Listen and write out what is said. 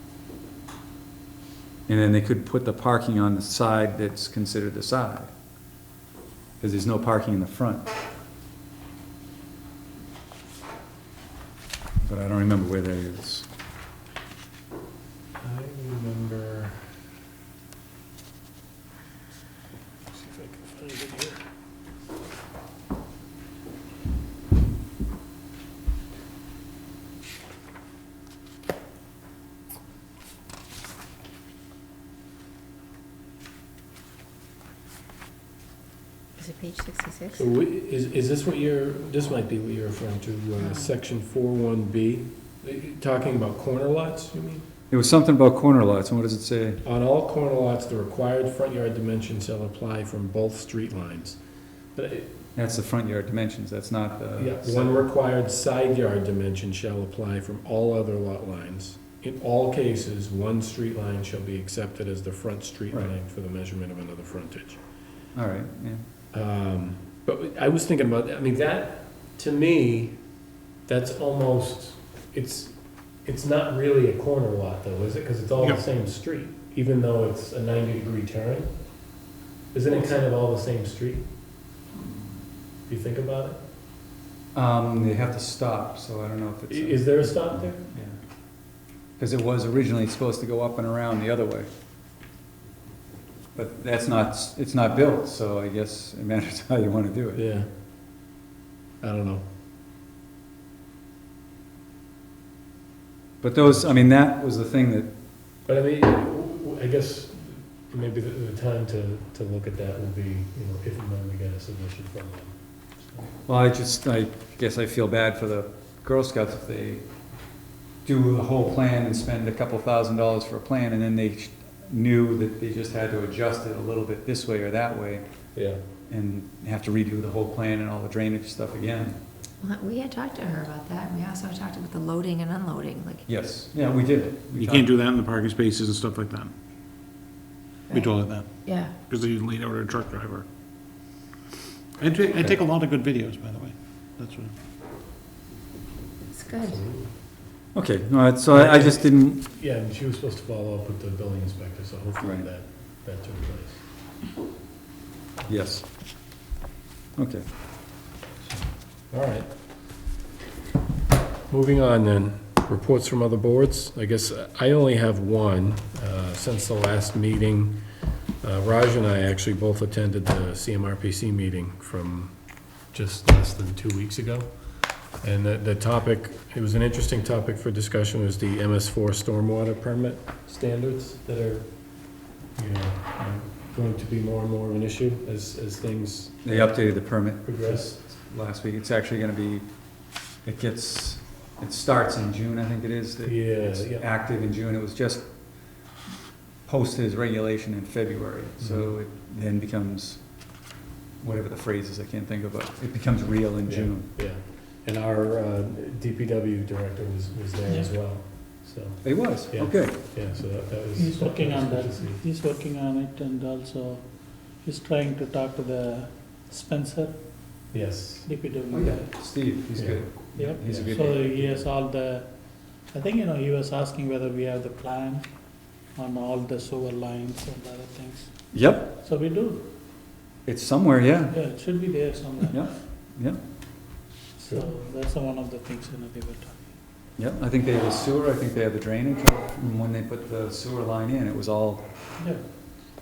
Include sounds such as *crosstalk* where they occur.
And then they could put the parking on the side that's considered the side. Because there's no parking in the front. But I don't remember where that is. I remember. See if I can find it here. Is it page sixty-six? So we- is, is this what you're, this might be what you're referring to, uh, section four one B, Uh, talking about corner lots, you mean? It was something about corner lots, and what does it say? On all corner lots, the required front yard dimensions shall apply from both street lines. But it- That's the front yard dimensions, that's not the. Yeah, one required side yard dimension shall apply from all other lot lines. In all cases, one street line shall be accepted as the front street Right. line for the measurement of another frontage. All right, yeah. Um, But I was thinking about, that. I mean, that, to me, that's almost, it's, it's not really a corner lot though, is it? Because it's all No. the same street, even though it's a ninety-degree turn. Isn't it kind of all the same street? If you think about it? Um, they have to stop, so I don't know if I- it's. a- Is there a stop there? Because it was originally supposed to go up and around the other way. But that's not, it's not built, so I guess it matters *laughs* how you want to do it. Yeah. I don't know. But those, I mean, that was the thing that, But I mean, w- w- I guess maybe the, the time to, to look at that will be, you know, if and when we get a submission from them. well, I just, I guess I feel bad for the Girl Scouts if they do the whole plan and spend a couple thousand dollars for a plan, and then they sh- knew that they just had to adjust it a little bit this way or that way, Yeah. and have to redo the whole plan and all the drainage stuff again. Well, we had talked to her about that, and we also talked about the loading and unloading, like. Yes, yeah, we did it. We You talked- can't do that in the parking spaces and stuff like that. We told it that, Yeah, because they laid out a truck driver. I take, I take a lot of good videos, by the way. That's what, it's good. *laughs* Okay, all right, so I I just didn't, Yeah, and she was supposed to follow up with the building inspector, so hopefully Right. that, that took place. Yes. Okay. All right. Moving on then, reports from other boards. I guess I only have one, uh, since the last meeting. Uh, Raj and I actually both attended the CMRPC meeting from just less than two weeks ago. And the, the topic, it was an interesting topic for discussion, was the MS4 stormwater permit standards that are, you know, um, going to be more and more of an issue as, as things They updated the permit progress. last week. It's actually gonna be, it gets, it starts in June, I think it is. It- Yeah, It's yeah. active in June. It was just posted as regulation in February, Mm-hmm. so it then becomes, whatever the phrase is, I can't think of, but it becomes real in Yeah, June. Yeah, and our uh, DPW director was, was there as well, so, It was, Yeah. okay. yeah, so that that was. He's working on that. that, was good to see. he's working on it and also he's trying to talk to the Spencer Yes, Oh, DPW. yeah, Steve, he's Yeah. good. Yep. He's a good So guy. he has all the, I think, you know, he was asking whether we have the plan on all the sewer lines and other things. Yep, So we do, it's somewhere, yeah, yeah, it should be there somewhere. yeah, yeah. So that's one of the things, you know, they were talking. Yeah, I think they have the sewer, I think they have the drainage, and when they put the sewer line in, it was all Yeah.